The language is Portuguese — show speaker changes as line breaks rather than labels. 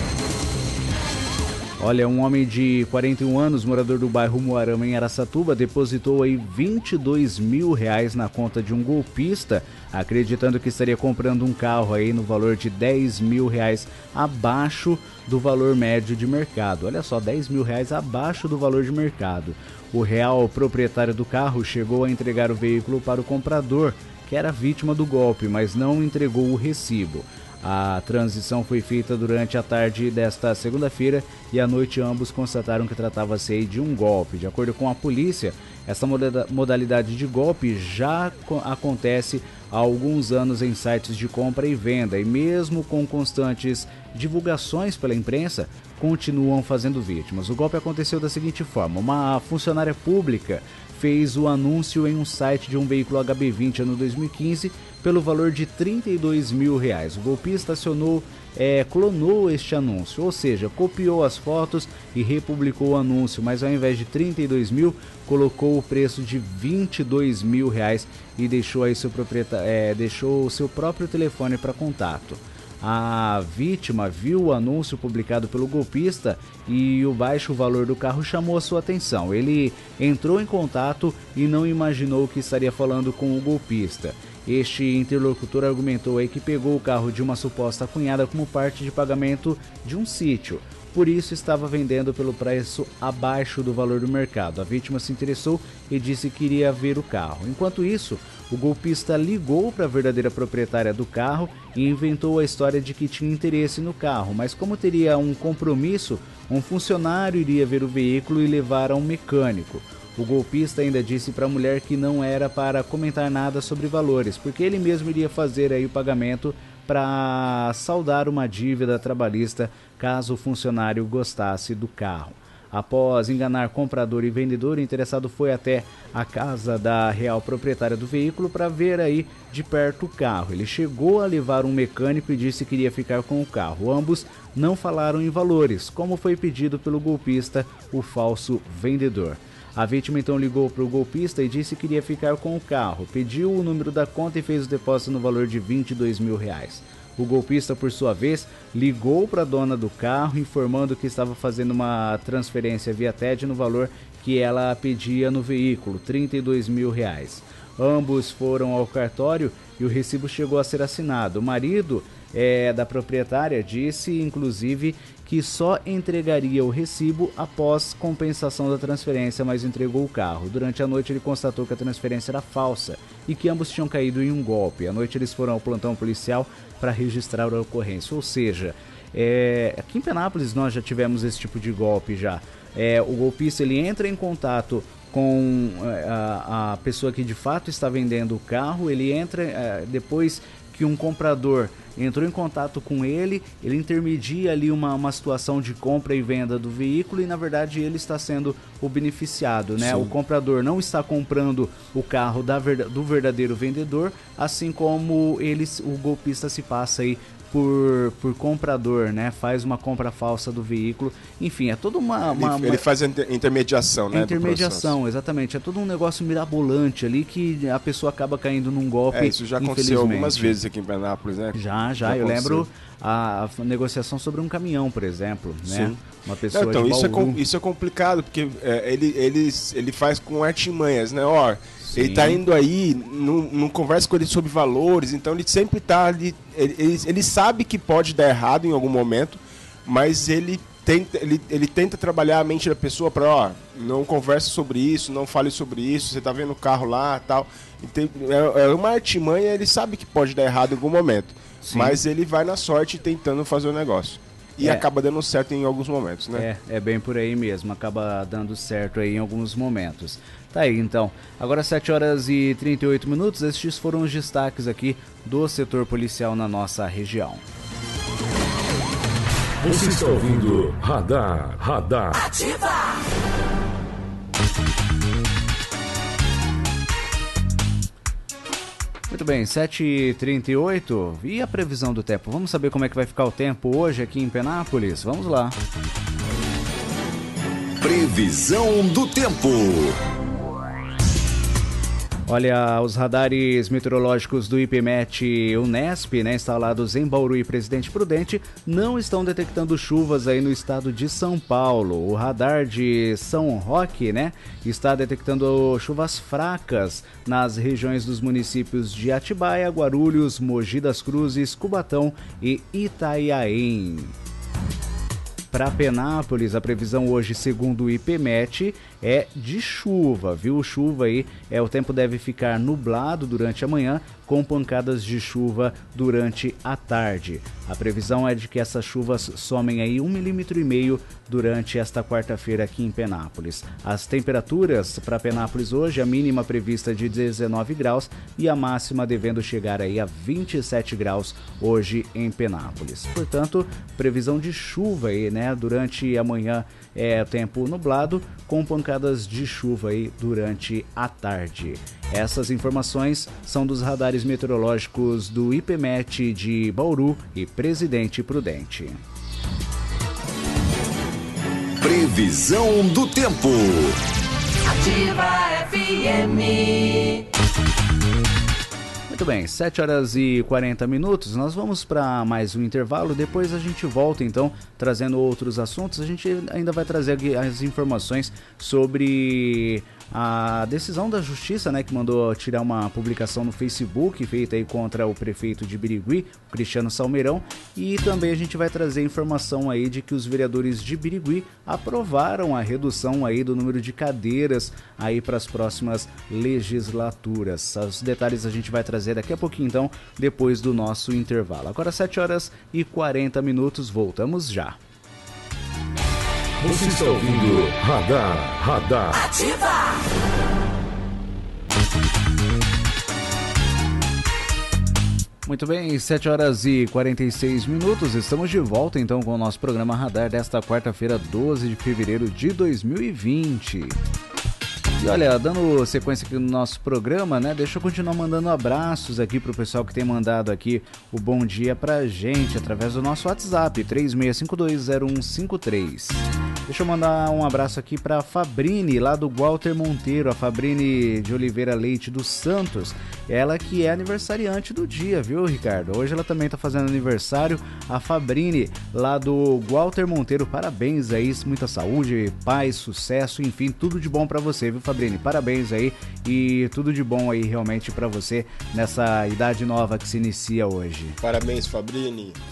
Olha, um homem de 41 anos, morador do bairro Moarama, em Aracatuba, depositou aí 22 mil reais na conta de um golpista, acreditando que estaria comprando um carro aí no valor de 10 mil reais abaixo do valor médio de mercado. Olha só, 10 mil reais abaixo do valor de mercado. O real proprietário do carro chegou a entregar o veículo para o comprador, que era vítima do golpe, mas não entregou o recibo. A transição foi feita durante a tarde desta segunda-feira e à noite ambos constataram que tratava-se de um golpe. De acordo com a polícia, essa modalidade de golpe já acontece há alguns anos em sites de compra e venda e mesmo com constantes divulgações pela imprensa, continuam fazendo vítimas. O golpe aconteceu da seguinte forma: uma funcionária pública fez o anúncio em um site de um veículo HB20 ano 2015 pelo valor de 32 mil reais. O golpista acionou é, clonou este anúncio, ou seja, copiou as fotos e republicou o anúncio, mas ao invés de 32 mil, colocou o preço de 22 mil reais e deixou aí seu proprietário, é, deixou o seu próprio telefone para contato. A vítima viu o anúncio publicado pelo golpista e o baixo valor do carro chamou a sua atenção. Ele entrou em contato e não imaginou que estaria falando com o golpista. Este interlocutor argumentou aí que pegou o carro de uma suposta cunhada como parte de pagamento de um sítio. Por isso estava vendendo pelo preço abaixo do valor do mercado. A vítima se interessou e disse que iria ver o carro. Enquanto isso, o golpista ligou para a verdadeira proprietária do carro e inventou a história de que tinha interesse no carro, mas como teria um compromisso, um funcionário iria ver o veículo e levar a um mecânico. O golpista ainda disse para a mulher que não era para comentar nada sobre valores, porque ele mesmo iria fazer aí o pagamento para saldar uma dívida trabalhista caso o funcionário gostasse do carro. Após enganar comprador e vendedor, o interessado foi até a casa da real proprietária do veículo para ver aí de perto o carro. Ele chegou a levar um mecânico e disse que iria ficar com o carro. Ambos não falaram em valores, como foi pedido pelo golpista, o falso vendedor. A vítima então ligou para o golpista e disse que iria ficar com o carro, pediu o número da conta e fez o depósito no valor de 22 mil reais. O golpista, por sua vez, ligou para a dona do carro, informando que estava fazendo uma transferência via TED no valor que ela pedia no veículo, 32 mil reais. Ambos foram ao cartório e o recibo chegou a ser assinado. O marido é, da proprietária disse, inclusive, que só entregaria o recibo após compensação da transferência, mas entregou o carro. Durante a noite, ele constatou que a transferência era falsa e que ambos tinham caído em um golpe. À noite, eles foram ao plantão policial para registrar a ocorrência. Ou seja, é, aqui em Penápolis nós já tivemos esse tipo de golpe já. É, o golpista ele entra em contato com é, a, a, pessoa que de fato está vendendo o carro, ele entra é, depois que um comprador entrou em contato com ele, ele intermedia ali uma, uma situação de compra e venda do veículo e na verdade ele está sendo o beneficiado, né? Sim. O comprador não está comprando o carro da, do verdadeiro vendedor, assim como eles, o golpista se passa aí por, por comprador, né? Faz uma compra falsa do veículo. Enfim, é toda uma. uma,
ele, ele, faz a intermediação, né?
Intermediação, exatamente. É todo um negócio mirabolante ali que a pessoa acaba caindo num golpe. É,
isso já aconteceu algumas vezes aqui em Penápolis, né?
Já, já. já eu lembro a, a, negociação sobre um caminhão, por exemplo, né?
Sim. Uma pessoa Não, então, isso é, isso é complicado, porque é, ele, ele, ele faz com artimanhas, né? Ó, Sim. Ele tá indo aí, não, não conversa com ele sobre valores, então ele sempre tá ali. Ele, ele, ele, sabe que pode dar errado em algum momento, mas ele tenta, ele, ele tenta trabalhar a mente da pessoa para, ó, não converse sobre isso, não fale sobre isso, você tá vendo o carro lá tal. Tem, é, é uma artimanha, ele sabe que pode dar errado em algum momento. Sim. Mas ele vai na sorte tentando fazer o negócio. E é. acaba dando certo em alguns momentos, né?
É, é bem por aí mesmo, acaba dando certo aí em alguns momentos. Tá aí então. Agora 7 horas e 38 minutos, estes foram os destaques aqui do setor policial na nossa região.
Você está ouvindo Radar, Radar. Ativa!
Muito bem, 7h38. E a previsão do tempo? Vamos saber como é que vai ficar o tempo hoje aqui em Penápolis? Vamos lá.
Previsão do tempo.
Olha, os radares meteorológicos do IPMET Unesp, né, instalados em Bauru e Presidente Prudente, não estão detectando chuvas aí no estado de São Paulo. O radar de São Roque, né, está detectando chuvas fracas nas regiões dos municípios de Atibaia, Guarulhos, Mogi das Cruzes, Cubatão e Itaiaém. Para Penápolis, a previsão hoje, segundo o IPMET, é de chuva, viu? Chuva aí, é o tempo deve ficar nublado durante a manhã, com pancadas de chuva durante a tarde. A previsão é de que essas chuvas somem aí um milímetro e meio durante esta quarta-feira aqui em Penápolis. As temperaturas para Penápolis hoje, a mínima prevista de 19 graus e a máxima devendo chegar aí a 27 graus hoje em Penápolis. Portanto, previsão de chuva aí, né, durante a manhã é tempo nublado com pancadas de chuva aí durante a tarde. Essas informações são dos radares Meteorológicos do IPMET de Bauru e Presidente Prudente.
Previsão do tempo.
Ativa FM.
Muito bem, 7 horas e 40 minutos. Nós vamos para mais um intervalo. Depois a gente volta então trazendo outros assuntos. A gente ainda vai trazer aqui as informações sobre a decisão da justiça, né, que mandou tirar uma publicação no Facebook feita aí contra o prefeito de Birigui, Cristiano Salmeirão, e também a gente vai trazer informação aí de que os vereadores de Birigui aprovaram a redução aí do número de cadeiras aí para as próximas legislaturas. Os detalhes a gente vai trazer daqui a pouquinho então, depois do nosso intervalo. Agora 7 horas e 40 minutos, voltamos já.
Você está ouvindo Radar, Radar.
Ativa.
Muito bem, 7 horas e 46 minutos. Estamos de volta então com o nosso programa Radar desta quarta-feira, 12 de fevereiro de 2020. E olha, dando sequência aqui no nosso programa, né? Deixa eu continuar mandando abraços aqui pro pessoal que tem mandado aqui o bom dia pra gente através do nosso WhatsApp, 36520153. Deixa eu mandar um abraço aqui para Fabrini, lá do Walter Monteiro, a Fabrini de Oliveira Leite dos Santos. Ela que é aniversariante do dia, viu, Ricardo? Hoje ela também tá fazendo aniversário. A Fabrini, lá do Walter Monteiro, parabéns aí, muita saúde, paz, sucesso, enfim, tudo de bom para você, viu, Fabrini? Parabéns aí e tudo de bom aí realmente para você nessa idade nova que se inicia hoje.
Parabéns, Fabrini.